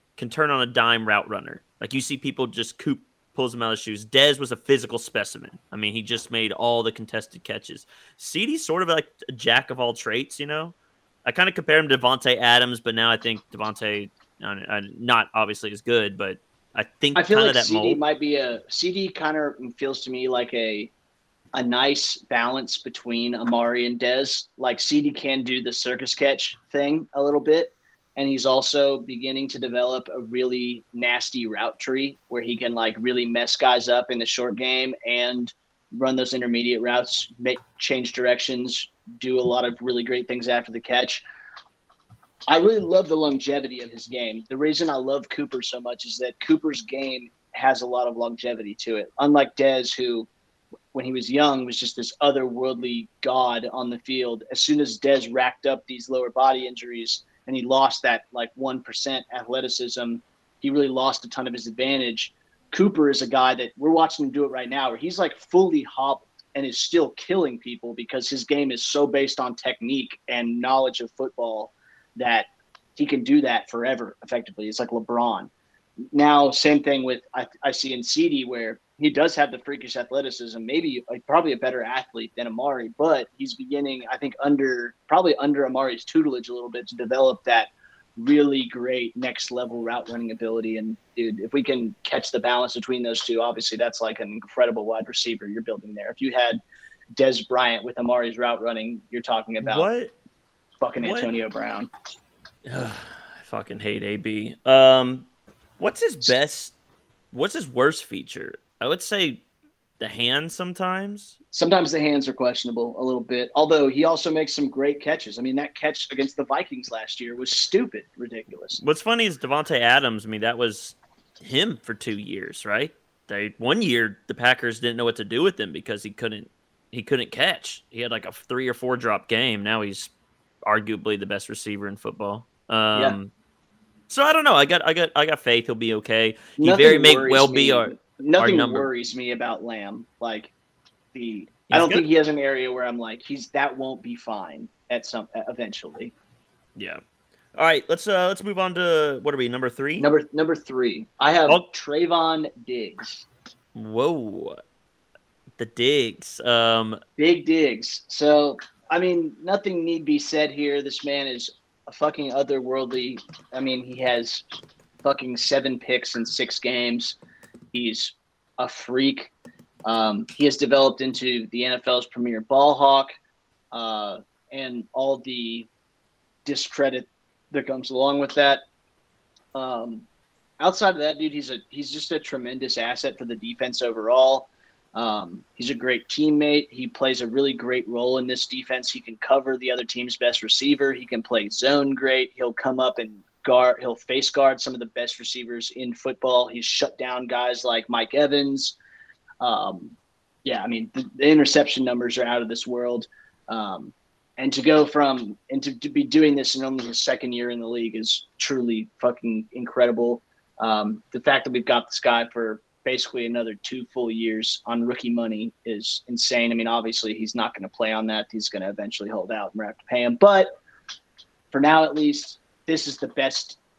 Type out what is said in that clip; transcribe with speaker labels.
Speaker 1: can turn on a dime route runner. Like you see people just Coop pulls him out of shoes. Dez was a physical specimen. I mean, he just made all the contested catches. CeeDee's sort of like a jack of all traits, you know. I kind of compare him to Davante Adams, but now I think uh, not obviously as good, but I think
Speaker 2: I feel like
Speaker 1: that
Speaker 2: CeeDee
Speaker 1: mold.
Speaker 2: might be a CeeDee kind of feels to me like a a nice balance between Amari and Dez. Like CeeDee can do the circus catch thing a little bit, and he's also beginning to develop a really nasty route tree where he can like really mess guys up in the short game and run those intermediate routes, make change directions, do a lot of really great things after the catch. I really love the longevity of his game. The reason I love Cooper so much is that Cooper's game has a lot of longevity to it. Unlike Dez, who, when he was young, was just this otherworldly god on the field. As soon as Dez racked up these lower body injuries and he lost that like 1% athleticism, he really lost a ton of his advantage. Cooper is a guy that we're watching him do it right now, where he's like fully hobbled and is still killing people because his game is so based on technique and knowledge of football that he can do that forever effectively. It's like LeBron. Now, same thing with I, I see in CeeDee where he does have the freakish athleticism, maybe like, probably a better athlete than Amari, but he's beginning, I think, under probably under Amari's tutelage a little bit to develop that really great next level route running ability. And dude, if we can catch the balance between those two, obviously that's like an incredible wide receiver you're building there. If you had Dez Bryant with Amari's route running, you're talking about
Speaker 1: What?
Speaker 2: Fucking
Speaker 1: what?
Speaker 2: Antonio Brown.
Speaker 1: Ugh, I fucking hate AB. Um, what's his best? What's his worst feature? I would say the hand sometimes.
Speaker 2: Sometimes the hands are questionable a little bit, although he also makes some great catches. I mean, that catch against the Vikings last year was stupid, ridiculous.
Speaker 1: What's funny is Davante Adams. I mean, that was him for two years, right? They one year the Packers didn't know what to do with him because he couldn't he couldn't catch. He had like a three or four drop game. Now he's arguably the best receiver in football. Um, So I don't know. I got I got I got faith he'll be okay. He
Speaker 2: Nothing
Speaker 1: very may well
Speaker 2: me-
Speaker 1: be our.
Speaker 2: Nothing
Speaker 1: number.
Speaker 2: worries me about Lamb. Like the,
Speaker 1: He's
Speaker 2: I don't
Speaker 1: good.
Speaker 2: think he has an area where I'm like, he's that won't be fine at some eventually.
Speaker 1: Yeah. All right. Let's uh let's move on to what are we number three?
Speaker 2: Number number three, I have
Speaker 1: Oh.
Speaker 2: Trevon Diggs.
Speaker 1: Whoa. The digs. Um.
Speaker 2: Big digs. So, I mean, nothing need be said here. This man is a fucking otherworldly. I mean, he has fucking seven picks in six games. He's a freak. Um, he has developed into the NFL's premier ball hawk, uh, and all the discredit that comes along with that. Um, outside of that, dude, he's a he's just a tremendous asset for the defense overall. Um, he's a great teammate. He plays a really great role in this defense. He can cover the other team's best receiver. He can play zone great. He'll come up and guard. He'll face guard some of the best receivers in football. He's shut down guys like Mike Evans. Um, yeah, I mean the, the interception numbers are out of this world. Um, and to go from and to, to be doing this in only his second year in the league is truly fucking incredible. Um, the fact that we've got this guy for basically another two full years on rookie money is insane. I mean, obviously he's not going to play on that. He's going to eventually hold out and we're going to have to pay him. But for now, at least, this is the best